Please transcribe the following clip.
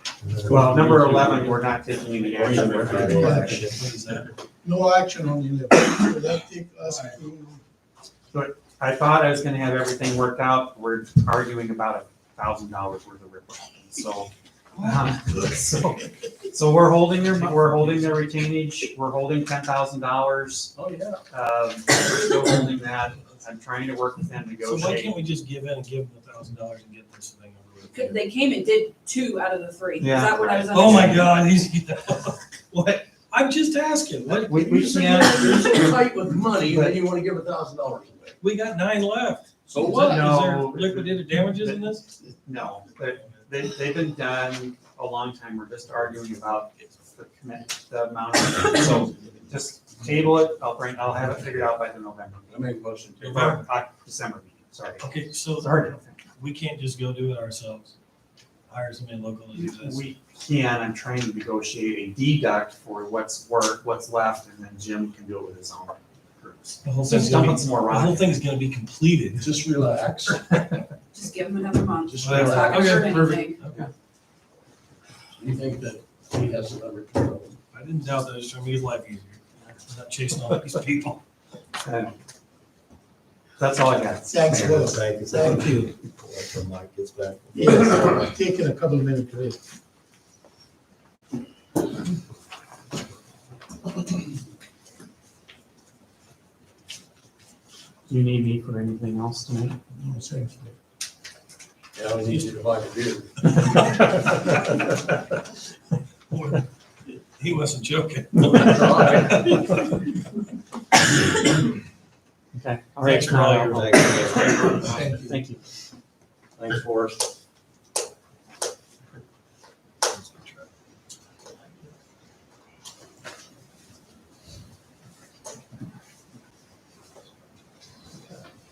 Well, number eleven, we're not taking any action. We're not taking We're- action. What is that? no action on the eleven, so that take us to, I thought I was gonna have everything worked out, we're arguing about a thousand dollars worth of riprap, so. um, So, so we're holding their, we're holding their retainage, we're holding ten thousand dollars, Oh, yeah. um, we're still holding that, I'm trying to work with them, So why can't negotiate. we just give in and give them a thousand dollars and get this thing over with? Could- They came and did two out of the three. Is Yeah. that what I was Oh my understanding? God, he's, what? I'm just asking, what, We, we You're can't, so tight with money, then you wanna give a thousand dollars away. we got nine left. So Is what? there- Is there Oh, No. liquidated damages in this? no, they, they- they've been done a long time, we're just arguing about the commit, the amount, so just table it, I'll bring, I'll have it figured out by the November. I make a motion to. November, uh, December meeting, sorry. Okay, so It's hard we can't just go do it ourselves. Hire somebody local to do to think. this. We can, I'm trying to negotiate a deduct for what's work, what's left, and then Jim can do it with his own groups. The whole So thing's just gonna dump be, it some more the whole rock. thing's gonna be completed. Just relax. Just give them another month. Just It's not relax. gonna hurt Okay, perfect. anything. Okay. You think that he has it under control? I didn't doubt that, it's gonna make his life easier. I'm not chasing all these people. Uh, That's all I got. Thanks, Mayor. Will. Thank you. Thank you. Until Mike gets back. yes, taking a couple of minutes to it. Do you need me for anything else tonight? No, thank you. Yeah, I need you to buy a beer. He wasn't joking. Okay. All right. Thanks for all your- Thank you. Thank you. Thank you. Thanks, Forrest.